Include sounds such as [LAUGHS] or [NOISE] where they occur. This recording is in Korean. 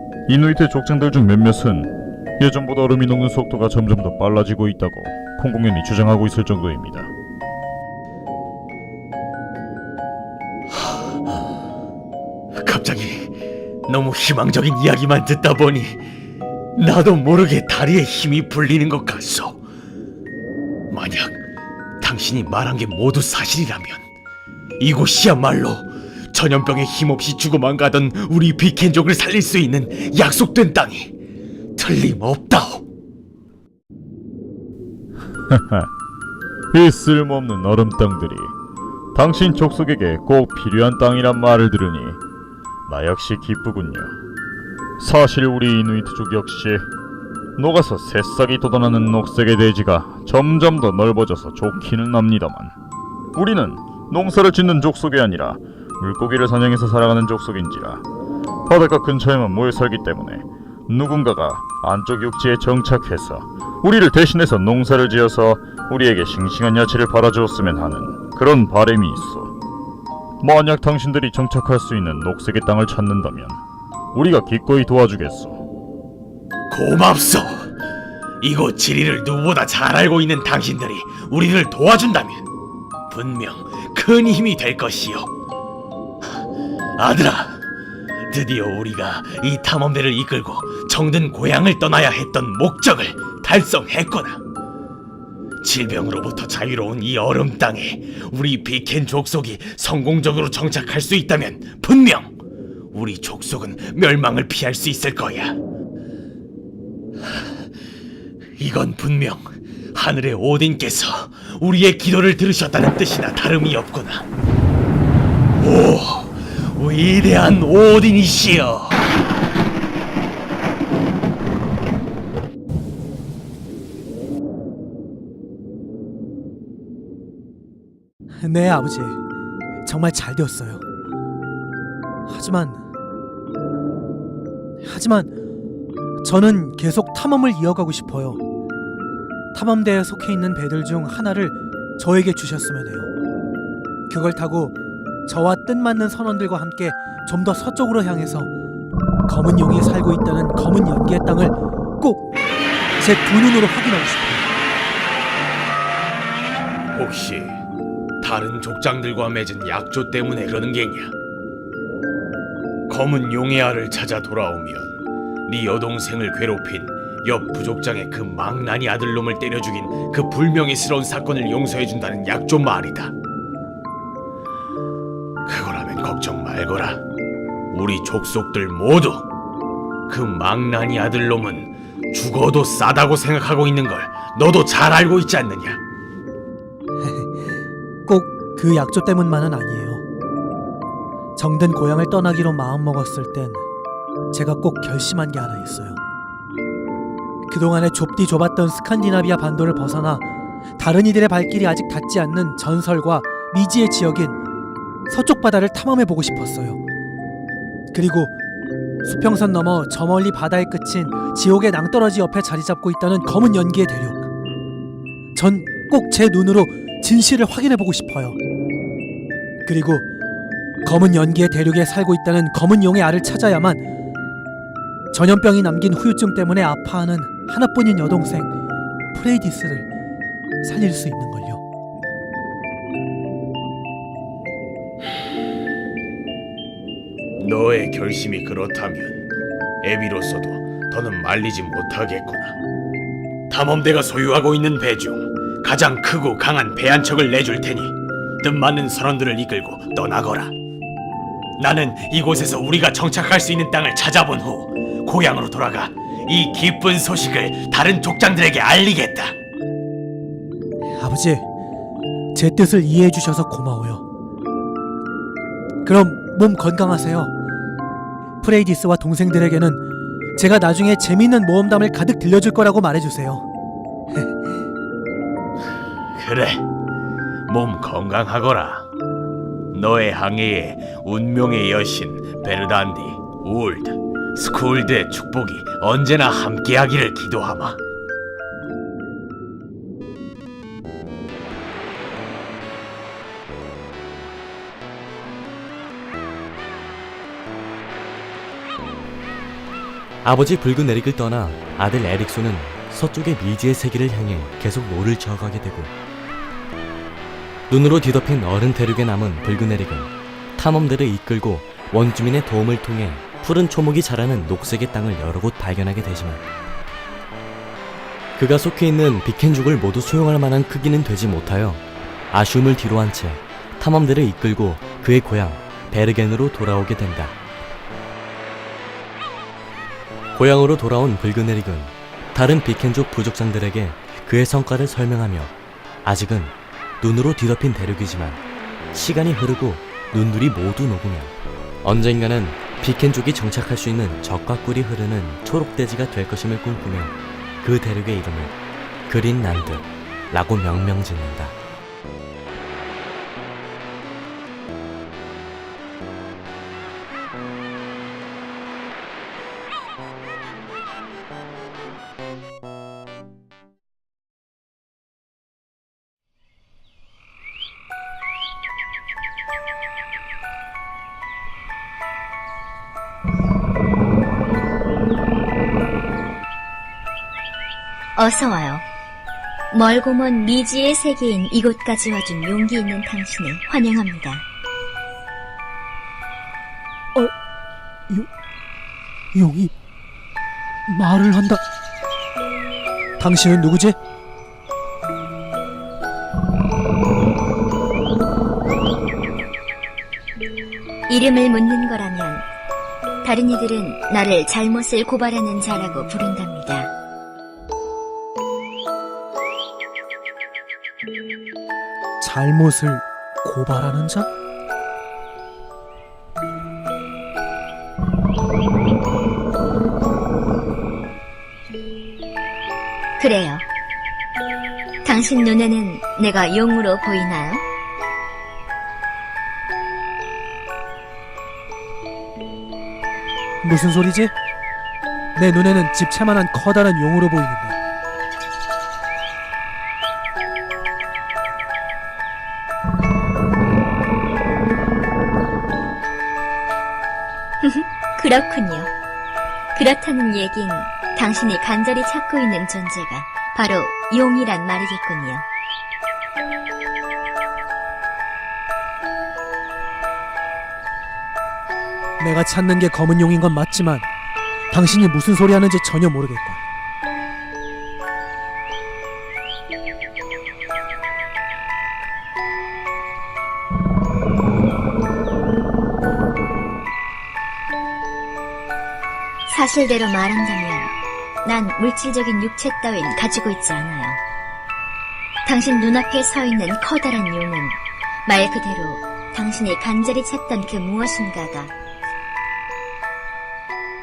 이누이트 족장들 중 몇몇은 예전보다 얼음이 녹는 속도가 점점 더 빨라지고 있다고 콩공연이 주장하고 있을 정도입니다. 갑자기 너무 희망적인 이야기만 듣다 보니 나도 모르게 다리에 힘이 풀리는 것 같소. 만약 당신이 말한 게 모두 사실이라면 이곳이야말로 전염병에 힘없이 죽어만 가던 우리 비켄족을 살릴 수 있는 약속된 땅이 틀림없다오. [LAUGHS] 이 쓸모없는 얼음 땅들이 당신 족속에게 꼭 필요한 땅이란 말을 들으니 나 역시 기쁘군요. 사실 우리 이누이트족 역시 녹아서 새싹이 돋아나는 녹색의 대지가 점점 더 넓어져서 좋기는 합니다만 우리는 농사를 짓는 족속이 아니라 물고기를 사냥해서 살아가는 족속인지라 바닷가 근처에만 모여 살기 때문에 누군가가 안쪽 육지에 정착해서 우리를 대신해서 농사를 지어서 우리에게 싱싱한 야채를 팔아주었으면 하는 그런 바람이 있어. 만약 당신들이 정착할 수 있는 녹색의 땅을 찾는다면 우리가 기꺼이 도와주겠소. 고맙소. 이곳 지리를 누구보다 잘 알고 있는 당신들이 우리를 도와준다면 분명 큰 힘이 될 것이요. 아들아, 드디어 우리가 이 탐험대를 이끌고 정든 고향을 떠나야 했던 목적을 달성했구나. 질병으로부터 자유로운 이 얼음 땅에 우리 비켄 족속이 성공적으로 정착할 수 있다면 분명 우리 족속은 멸망을 피할 수 있을 거야. 이건 분명 하늘의 오딘께서 우리의 기도를 들으셨다는 뜻이나 다름이 없구나. 오, 위대한 오딘이시여. 네, 아버지. 정말 잘 되었어요. 하지만 하지만 저는 계속 탐험을 이어가고 싶어요. 탐험대에 속해 있는 배들 중 하나를 저에게 주셨으면 해요. 그걸 타고 저와 뜻맞는 선원들과 함께 좀 더 서쪽으로 향해서 검은 용이 살고 있다는 검은 연기의 땅을 꼭 제 두 눈으로 확인하고 싶어요. 혹시 다른 족장들과 맺은 약조 때문에 그러는 게냐? 검은 용의 알을 찾아 돌아오면 네 여동생을 괴롭힌 옆 부족장의 그 망나니 아들놈을 때려 죽인 그 불명예스러운 사건을 용서해 준다는 약조 말이다. 말거라. 우리 족속들 모두 그 망나니 아들놈은 죽어도 싸다고 생각하고 있는 걸 너도 잘 알고 있지 않느냐? [LAUGHS] 꼭 그 약조 때문만은 아니에요. 정든 고향을 떠나기로 마음먹었을 땐 제가 꼭 결심한 게 하나 있어요. 그동안에 좁디 좁았던 스칸디나비아 반도를 벗어나 다른 이들의 발길이 아직 닿지 않는 전설과 미지의 지역인 서쪽 바다를 탐험해 보고 싶었어요. 그리고 수평선 너머 저 멀리 바다의 끝인 지옥의 낭떠러지 옆에 자리 잡고 있다는 검은 연기의 대륙. 전 꼭 제 눈으로 진실을 확인해 보고 싶어요. 그리고 검은 연기의 대륙에 살고 있다는 검은 용의 알을 찾아야만 전염병이 남긴 후유증 때문에 아파하는 하나뿐인 여동생 프레이디스를 살릴 수 있는 걸요. 너의 결심이 그렇다면 애비로서도 더는 말리지 못하겠구나. 탐험대가 소유하고 있는 배 중 가장 크고 강한 배 한 척을 내줄 테니 뜻맞는 선원들을 이끌고 떠나거라. 나는 이곳에서 우리가 정착할 수 있는 땅을 찾아본 후 고향으로 돌아가 이 기쁜 소식을 다른 족장들에게 알리겠다. 아버지, 제 뜻을 이해해 주셔서 고마워요. 그럼 몸 건강하세요. 프레이디스와 동생들에게는 제가 나중에 재미있는 모험담을 가득 들려줄 거라고 말해주세요. [LAUGHS] 그래, 몸 건강하거라. 너의 항해에 운명의 여신 베르단디, 울드, 스쿨드의 축복이 언제나 함께하기를 기도하마. 아버지 붉은 에릭을 떠나 아들 에릭소는 서쪽의 미지의 세계를 향해 계속 노를 저어가게 되고 눈으로 뒤덮인 어른 대륙에 남은 붉은 에릭은 탐험대를 이끌고 원주민의 도움을 통해 푸른 초목이 자라는 녹색의 땅을 여러 곳 발견하게 되지만 그가 속해 있는 비켄족을 모두 수용할 만한 크기는 되지 못하여 아쉬움을 뒤로한 채 탐험대를 이끌고 그의 고향 베르겐으로 돌아오게 된다. 고향으로 돌아온 붉은 에릭은 다른 비켄족 부족장들에게 그의 성과를 설명하며 아직은 눈으로 뒤덮인 대륙이지만 시간이 흐르고 눈들이 모두 녹으며 언젠가는 비켄족이 정착할 수 있는 적과 꿀이 흐르는 초록대지가 될 것임을 꿈꾸며 그 대륙의 이름을 그린란드라고 명명짓는다. 어서 와요. 멀고 먼 미지의 세계인 이곳까지 와준 용기 있는 당신을 환영합니다. 용이 말을 한다. 당신은 누구지? 이름을 묻는 거라면 다른 이들은 나를 잘못을 고발하는 자라고 부른답니다. 잘못을 고발하는 자? 그래요. 당신 눈에는 내가 용으로 보이나요? 무슨 소리지? 내 눈에는 집채만한 커다란 용으로 보이는데. [LAUGHS] 그렇군요. 그렇다는 얘긴 당신이 간절히 찾고 있는 존재가 바로 용이란 말이겠군요. 내가 찾는 게 검은 용인 건 맞지만 당신이 무슨 소리 하는지 전혀 모르겠고. 사실대로 말한다면 난 물질적인 육체 따윈 가지고 있지 않아요. 당신 눈앞에 서 있는 커다란 용은 말 그대로 당신이 간절히 찾던 그 무엇인가가